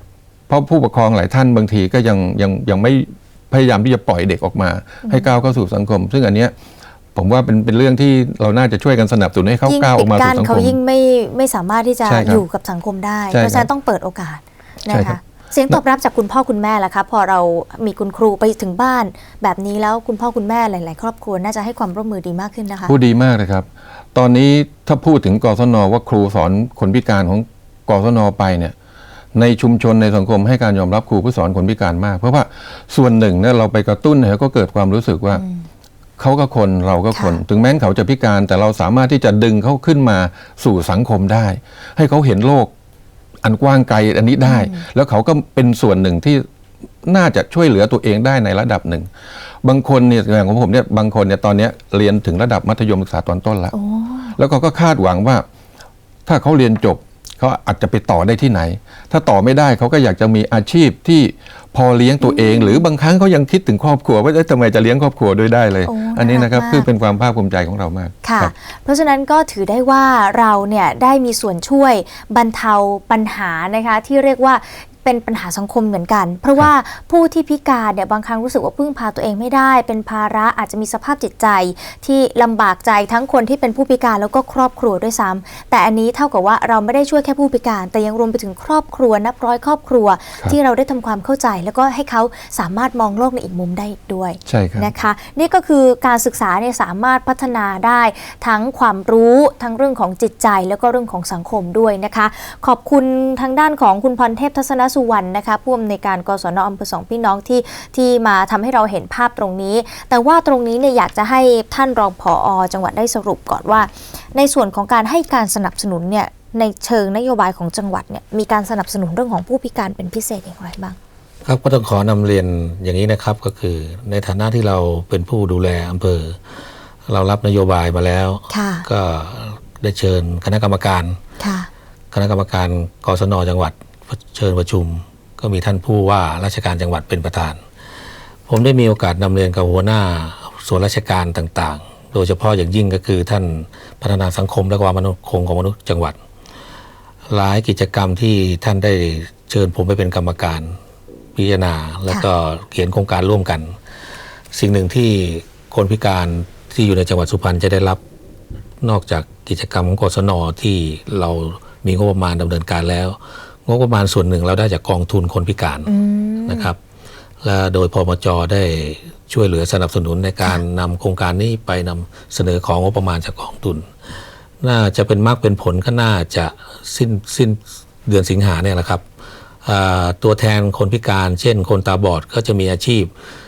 เพราะผู้ปกครองหลายท่านบางทีก็ยังยังยังไม่พยายามที่จะปล่อยเด็กออกมา ให้ก้าวเข้าสู่สังคม ซึ่งอันเนี้ยผมว่าเป็นเป็นเรื่องที่เราน่าจะช่วยกันสนับสนุนให้เขายิ่งก้าวอปิอดกมากั้นสู่สังคเขามยิ่งไม่ไม่สามารถที่จะใช่ครับอยู่กับสังคมได้ใช่เพราะฉะนั้นครับต้องเปิดโอกาส นะใช่ครัคะบเสียงตอบรับจากคุณพ่อคุณแม่ล่ะคะพอเรามีคุณครูไปถึงบ้าน แบบนี้แล้วคุณพ่อคุณแม่หลาย ๆ ครอบครัวน่าจะให้ความร่วมมือดีมากขึ้นนะคะพูดดีมากเลยครับ ตอนนี้ถ้าพูดถึงกศนว่าครูสอนคนพิการของกศนไปเนี่ยในชุมชนในสังคมให้การยอมรับครูผู้สอนคนพิการมาก เพราะว่าส่วนหนึ่งเนี่ยเราไปกระตุ้นเนี่ยก็เกิดความรู้สึกว่าเขาก็คนเราก็คนค่ะถึงแม้เขาจะพิการแต่เราสามารถที่จะดึงเขาขึ้นมาสู่สังคมได้ ให้เขาเห็นโลก อันกว้างไกลอันนี้ได้ แล้วเขาก็เป็นส่วนหนึ่งที่น่าจะช่วยเหลือตัวเองได้ในระดับหนึ่ง บางคนเนี่ยอย่างของผมเนี่ยบางคนเนี่ยตอนเนี้ยเรียนถึงระดับมัธยมศึกษาตอนต้นแล้วโอ้แล้วก็ก็คาดหวังว่า ถ้าเขาเรียนจบ เขาอาจจะไปต่อได้ที่ไหน ถ้าต่อไม่ได้เขาก็อยากจะมีอาชีพที่พอเลี้ยงตัวเอง หรือบางครั้งเขายังคิดถึงครอบครัว ว่าเอ๊ะทำไมจะเลี้ยงครอบครัวด้วยได้เลยโอ้อันนี้นะครับน่ารักมากคือเป็นความภาคภูมิใจของเรามากค่ะรับเพราะฉะนั้นก็ถือได้ว่าเราเนี่ยได้มีส่วนช่วยบรรเทาปัญหานะคะที่เรียกว่า เป็นปัญหาสังคมเหมือนกัน เพราะว่าผู้ที่พิการเนี่ยบางครั้งรู้สึกว่าพึ่งพาตัวเองไม่ได้ เป็นภาระอาจจะมีสภาพจิตใจ ที่ลำบากใจทั้งคนที่เป็นผู้พิการแล้วก็ครอบครัวด้วยซ้ำแต่อันนี้เท่ากับว่าเราไม่ได้ช่วยแค่ผู้พิการ แต่ยังรวมไปถึงครอบครัวนับร้อยครอบครัวครับที่เราได้ทำความเข้าใจ แล้วก็ให้เขาสามารถมองโลกในอีกมุมได้อีกด้วยใช่ครับนะคะ นี่ก็คือการศึกษาเนี่ยสามารถพัฒนาได้ทั้งความรู้ทั้งเรื่องของจิตใจ แล้วก็เรื่องของสังคมด้วยนะคะ ขอบคุณทางด้านของคุณพรเทพทัศนสุวรรณนะคะผู้อำนวยการกศนอำเภอสองพี่น้องที่ที่มาทำให้เราเห็นภาพตรงนี้ แต่ว่าตรงนี้เนี่ยอยากจะให้ท่านรองผอจังหวัดได้สรุปก่อนว่า ในส่วนของการให้การสนับสนุนเนี่ยในเชิงนโยบายของจังหวัดเนี่ยมีการสนับสนุนเรื่องของผู้พิการเป็นพิเศษอย่างไรบ้างครับก็ต้องขอนำเรียนอย่างนี้นะครับก็คือในฐานะที่เราเป็นผู้ดูแลอำเภอ เรารับนโยบายมาแล้วค่ะก็ได้เชิญคณะกรรมการค่ะคณะกรรมการกศนจังหวัด เชิญประชุม ก็มีท่านผู้ว่าราชการจังหวัดเป็นประธาน ผมได้มีโอกาสนำเรียนกับหัวหน้าส่วนราชการต่างๆ โดยเฉพาะอย่างยิ่งก็คือท่านพัฒนาสังคมและความมั่นคงของมนุษย์จังหวัด หลายกิจกรรมที่ท่านได้เชิญผมไปเป็นกรรมการพิจารณา แล้วก็เขียนโครงการร่วมกัน สิ่งหนึ่งที่คนพิการที่อยู่ในจังหวัดสุพรรณจะได้รับนอกจากกิจกรรมของกศนที่เรามีงบประมาณดำเนินการแล้ว งบประมาณส่วนหนึ่งเราได้จากกองทุนคนพิการนะครับและโดยพมจได้ช่วยเหลือสนับสนุนในการนำโครงการนี้ไปนำเสนอของงบประมาณจากกองทุน น่าจะเป็นมากเป็นผลก็น่าจะสิ้นสิ้นเดือนสิงหาเนี่ยแหละครับอ่าตัวแทนคนพิการ เช่น คนตาบอดก็จะมีอาชีพ